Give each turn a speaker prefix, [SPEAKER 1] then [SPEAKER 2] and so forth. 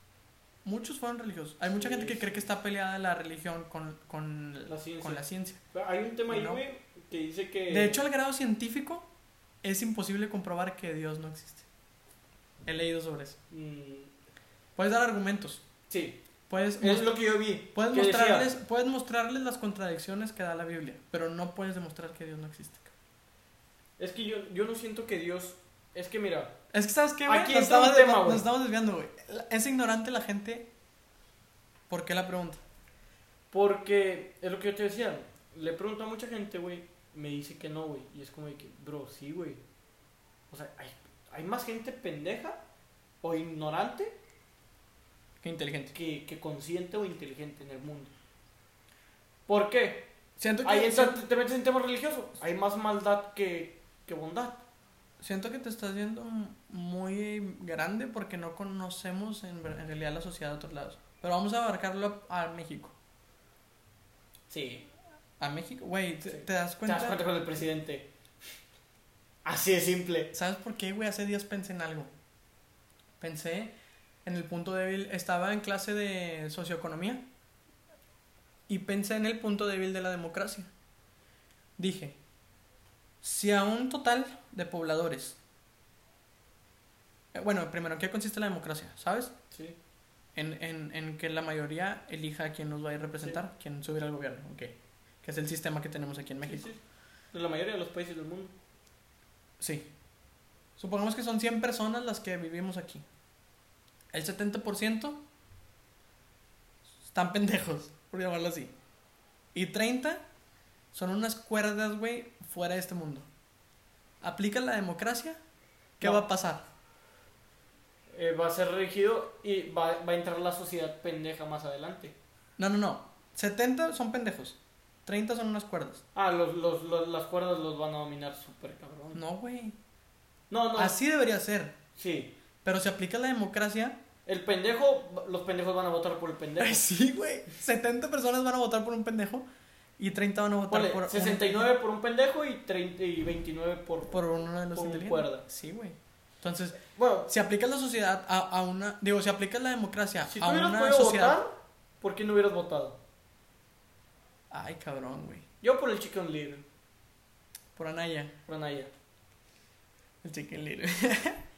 [SPEAKER 1] Muchos fueron religiosos. Hay mucha
[SPEAKER 2] Sí,
[SPEAKER 1] gente que
[SPEAKER 2] sí.
[SPEAKER 1] cree que está peleada la religión con, con,
[SPEAKER 2] La ciencia. Eh.
[SPEAKER 1] con la ciencia.
[SPEAKER 2] Pero Hay un tema ahí,
[SPEAKER 1] No.
[SPEAKER 2] güey, que dice que...
[SPEAKER 1] De hecho, al grado científico es imposible comprobar que Dios no existe. He leído sobre eso.
[SPEAKER 2] mm,
[SPEAKER 1] Puedes dar argumentos.
[SPEAKER 2] sí,
[SPEAKER 1] Puedes,
[SPEAKER 2] es
[SPEAKER 1] mos-
[SPEAKER 2] lo que yo vi.
[SPEAKER 1] puedes,
[SPEAKER 2] que decía-
[SPEAKER 1] mostrarles, puedes mostrarles las contradicciones que da la Biblia, pero no puedes demostrar que Dios no existe.
[SPEAKER 2] Es que yo, yo no siento que Dios... Es que mira,
[SPEAKER 1] Es que, ¿sabes qué, güey?
[SPEAKER 2] Aquí
[SPEAKER 1] Nos
[SPEAKER 2] está un
[SPEAKER 1] estamos,
[SPEAKER 2] tema,
[SPEAKER 1] nos
[SPEAKER 2] güey.
[SPEAKER 1] estamos desviando, güey. La- Es ignorante la gente. ¿Por qué la pregunta?
[SPEAKER 2] porque es lo que yo te decía. Le pregunto a mucha gente, güey, me dice que no, güey. Y es como de que, bro, sí, güey. O sea, hay, hay más gente pendeja o ignorante
[SPEAKER 1] Qué inteligente.
[SPEAKER 2] que, que consciente o inteligente en el mundo. ¿Por qué?
[SPEAKER 1] Siento que,
[SPEAKER 2] Ahí entra- te, te metes en temas religiosos. Hay más maldad que, que bondad.
[SPEAKER 1] siento que te estás viendo muy grande porque no conocemos en, ver- en realidad la sociedad de otros lados. Pero vamos a abarcarlo a, a México.
[SPEAKER 2] Sí.
[SPEAKER 1] ¿A México? Güey, te,
[SPEAKER 2] Sí.
[SPEAKER 1] te das
[SPEAKER 2] Te
[SPEAKER 1] cuenta?
[SPEAKER 2] das cuenta con el presidente. Así de simple.
[SPEAKER 1] ¿Sabes por qué, güey? Hace días pensé en algo. Pensé en el punto débil. Estaba en clase de socioeconomía y pensé en el punto débil de la democracia. Dije, si a un total de pobladores... Eh, Bueno, primero, ¿en qué consiste la democracia? ¿Sabes?
[SPEAKER 2] Sí.
[SPEAKER 1] En, en, en que la mayoría elija a quién nos va a ir a representar, quién subirá al gobierno, ok. Que es el sistema que tenemos aquí en México.
[SPEAKER 2] Sí, sí. En la mayoría de los países del mundo.
[SPEAKER 1] Sí. Supongamos que son 100 personas las que vivimos aquí. El 70% están pendejos, por llamarlo así. Y 30 son unas cuerdas, güey, fuera de este mundo. ¿Aplica la democracia? ¿Qué
[SPEAKER 2] No.
[SPEAKER 1] va a pasar?
[SPEAKER 2] Eh, va a ser regido y va, va a entrar la sociedad pendeja más adelante.
[SPEAKER 1] No, no, no. 70 son pendejos. 30 son unas cuerdas.
[SPEAKER 2] Ah, los, los, los- las cuerdas los van a dominar súper cabrón.
[SPEAKER 1] No, güey.
[SPEAKER 2] No, no.
[SPEAKER 1] Así debería ser.
[SPEAKER 2] Sí.
[SPEAKER 1] Pero si aplica la democracia...
[SPEAKER 2] El pendejo, los pendejos van a votar por el pendejo.
[SPEAKER 1] Sí, güey. 70 personas van a votar por un pendejo y 30 van a votar
[SPEAKER 2] Ponle,
[SPEAKER 1] por un-
[SPEAKER 2] 69 por un pendejo y, 30, y 29 por...
[SPEAKER 1] por uno de los
[SPEAKER 2] Por un
[SPEAKER 1] inteligentes.
[SPEAKER 2] cuerda.
[SPEAKER 1] Sí, güey. Entonces,
[SPEAKER 2] Bueno,
[SPEAKER 1] si aplicas la sociedad a, a una. Digo, si aplicas la democracia
[SPEAKER 2] si tú
[SPEAKER 1] a
[SPEAKER 2] hubieras
[SPEAKER 1] una
[SPEAKER 2] podido
[SPEAKER 1] sociedad.
[SPEAKER 2] votar, ¿por qué no hubieras votado?
[SPEAKER 1] Ay, cabrón, güey.
[SPEAKER 2] Yo por el chicken little,
[SPEAKER 1] Por Anaya,
[SPEAKER 2] por Anaya.
[SPEAKER 1] el chicken little.